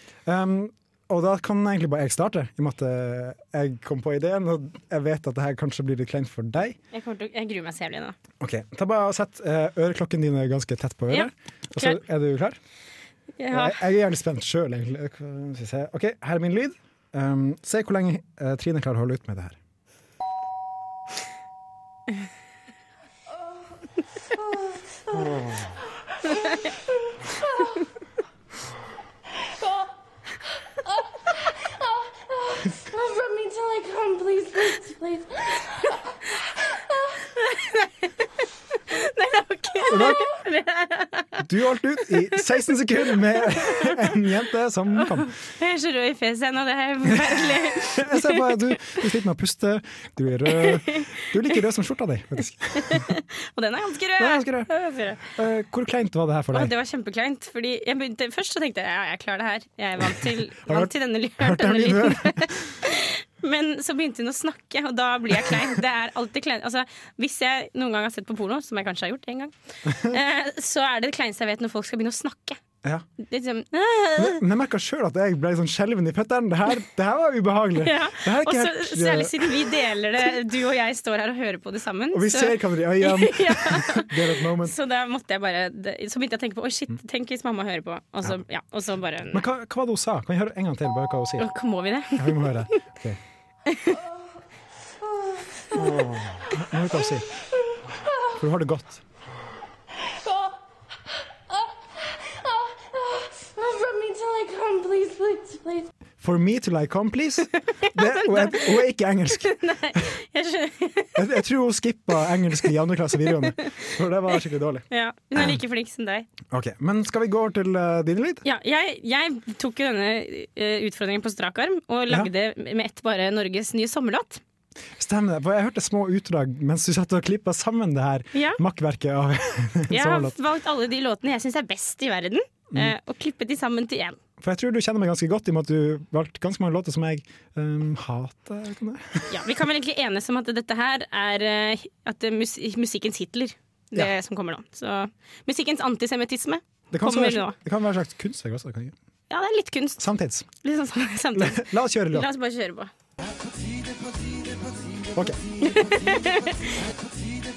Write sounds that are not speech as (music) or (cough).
Um, og da kan egentlig bare jeg starte, i og med at eh, jeg kom på ideen, og jeg vet at det her kanskje blir litt kleint for deg. Jeg, kommer til, å- jeg gruer meg så jævlig nå. Ok, ta bare og Sett eh, øreklokken dine ganske tett på øret, og så er du klar? Ja. Jeg, jeg er jævlig spent sjøl, egentlig. Skal vi se. OK, her er min lyd. Um, se hvor lenge eh, Trine klarer å holde ut med det her. Come from me till I come, please, please, please. Du holdt ut i 16 sekunder med en jente som kom. Jeg er så rød i fjeset nå. Det er forferdelig. (laughs) Jeg ser bare, du, du sliter med å puste, du er rød. Du er like rød som skjorta di, faktisk. Og den er ganske Den er rød. ganske rød. rød. Eh, hvor kleint var det her for Å, deg? det var kjempekleint. Fordi jeg begynte, først så tenkte jeg ja, jeg klarer det her. Jeg er vant (laughs) til, du hørt- vant til denne, ly- Hørte denne jeg lyden. (laughs) lyden? Men så begynte hun å snakke, og da blir jeg klein. Det er alltid klein. Altså, hvis jeg noen gang har sett på porno, som jeg kanskje har gjort (laughs) en gang, eh, så er det det kleineste jeg vet når folk skal begynne å snakke. Ja. Det er liksom, «Åh!» Men jeg merka sjøl at jeg ble sånn skjelven i føttene. Det her, det her var ubehagelig. (laughs) ja. Det her er Og så ikke helt- eh, særlig siden vi deler det, du og jeg står her og hører på det sammen. Og vi så- ser hverandre i øynene. (laughs) ja. Det er et moment. Så da måtte jeg bare det- Så begynte jeg å tenke på Oi shit, tenk hvis mamma hører på. Og så, ja, og så bare Mm. Men hva, hva var det hun sa? Kan vi høre en gang til bare hva hun sier? «Åh, Må vi det? Ja, vi må høre. Ok. Åh, Nå vet jeg hva hun sier. For du har det godt. Come from me till I come, please, please, please. For me to like come, please. Det, hun, er, hun er ikke engelsk. Jeg skjønner. Jeg, jeg tror hun skippa engelsk i andre klasse videregående. For det var skikkelig dårlig. Ja, hun er like flink som deg. Ok, Men skal vi gå over til eh, din lyd? Ja, jeg, jeg tok jo denne eh, utfordringen på strak arm og Ja. lagde med ett bare Norges nye sommerlåt. Stemmer det. For jeg hørte små utdrag mens du satt og klippa sammen det her Ja. makkverket av (laughs) en Jeg har sommerlåt. valgt alle de låtene jeg syns er best i verden. eh, og klippe de sammen til én. For jeg tror du kjenner meg ganske godt i og med at du valgte ganske mange låter som jeg um, hater. vet du om det? Ja, vi kan vel egentlig enes om at dette her er eh, at det er mus musikkens Hitler. Det som kommer nå. Så musikkens antisemittisme Det kan, også kommer nå. være, det kan være et slags kunstverk også. Kan jeg. Ja, det er litt kunst. Samtids. Litt sånn sam- (laughs) samtidig. La oss kjøre La låt. oss bare kjøre på. OK.